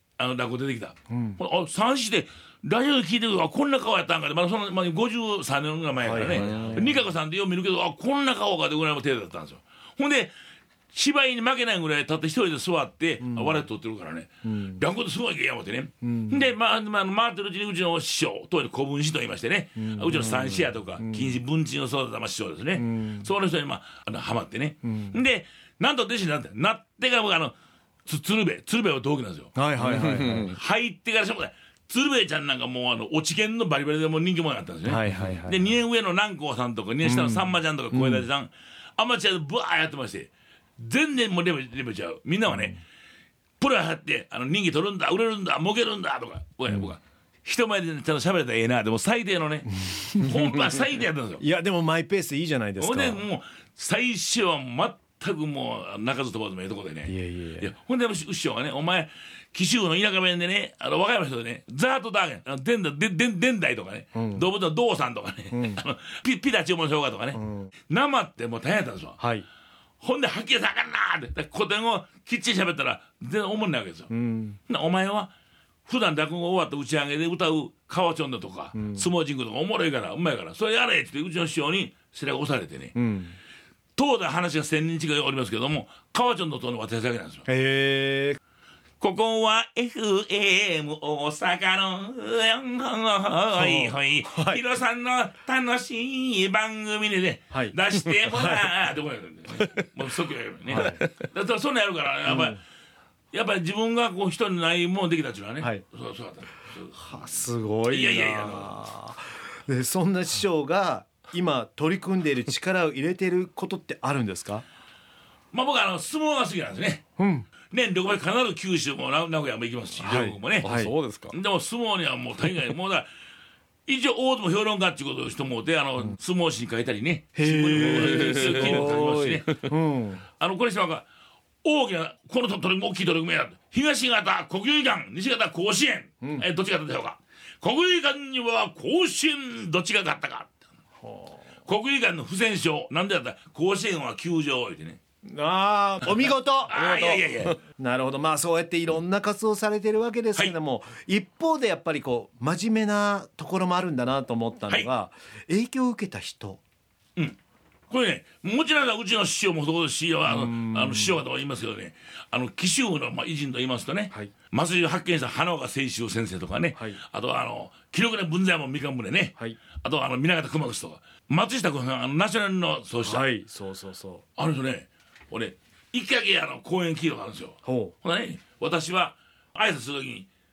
あの落語出てきた、ほらあ三四でラジオで聞いてるけどあこんな顔やったんかでまだその、まあ、53年ぐらい前やからね、二角さんってよう見るけどあこんな顔かでぐらいの程度だったんですよほんで芝居に負けないぐらい立って一人で座って、あ笑い取ってるからね、落語ってすごい芸や思ってね、で、まあまあ、回ってるうちにうちの師匠当時古文師と言いましてね、うちの三師やとか金子文鎮を育てたまあ師匠ですね、その人にまああのハマってね、でなんと弟子になってなってから僕あのつ鶴瓶鶴瓶は同期なんですよはいはいはいはい入ってからしょうがない鶴瓶ちゃんなんかもうあの落ち研のバリバリでもう人気者だったんですね、はいはいはいで2年上の南光さんとか2年下のさんまちゃんとか小枝さん、アマチュアでブワーやってまして全然もうレベルレベルちゃうみんなはね、プロ入ってあの人気取るんだ売れるんだ儲けるんだとか僕は,、僕は人前でちゃんと喋れたらええなでも最低のね本番最低やったんです よいやでもマイペースいいじゃないですほんかでもう最初は全くもう泣かず飛ばずもええとこでねいえいえほんでうし師匠がねお前紀州の田舎弁でねあの和歌山の人でねザートダーゲンあのでんだででんでんだいとかね、動物のドウさんとかね、あのピピタ注文しようかとかね、生ってもう大変やったんですよはいほんではっきりさあかんなーってだから古典をきっちり喋ったら全然おもんないわけですよ、なお前は普段落語終わった打ち上げで歌う川ちょんだとか、相撲神宮とかおもろいからうまいからそれやれってうちの師匠に背中押されてね、東大話が千人近いおりますけども川ちゃんのとの私だけなんですよへえここは FM 大阪のほいほい、はいヒロさんの楽しい番組でね、はい出して もらうってこうやるんだよねもう即やるね、だからそんなんやるからやっぱり、やっぱり自分がこう人にないもんできたっていうのはね、はいそうそうだったそうすごいないやいやいやでそんな師匠が今取り組んでいる力を入れてることってあるんですかまあ僕はあの相撲が好きなんですね、ん年6倍必ず九州も名名古屋も行きますしはい全国もね、はいそうですか。でも相撲にはもう大概もうだ一応大相撲評論家っていうことをしてもうてあの、相撲誌に書いたりねへー新聞にもすごい記事を書きますしねうんあのこれ島が大きなこの取り大きい取り組みやと東型国技館西型甲子園、えどっちが勝ったでしょうか国技館には甲子園どっちが勝ったか国技館の不戦勝なんでだったら甲子園は球場置いてねあ ーお見事ああいやいやいやなるほどまあそうやっていろんな活動をされてるわけですけども、一方でやっぱりこう真面目なところもあるんだなと思ったのが、影響を受けた人これねもちろんうちの師匠もそうですしあのあの師匠方も言いますけどねあの紀州部の、まあ、偉人と言いますとね、はい松井を発見した花岡清舟先生とかね、はいあとはあの記録の文在衛門三冠宗ね、はいあとはあの南方熊楠とか松下君さんあのナショナルの創始者、いそうそうそうあの人ね俺一回だけあの公演聞いたことあるんですよほうほらね私は挨拶するときに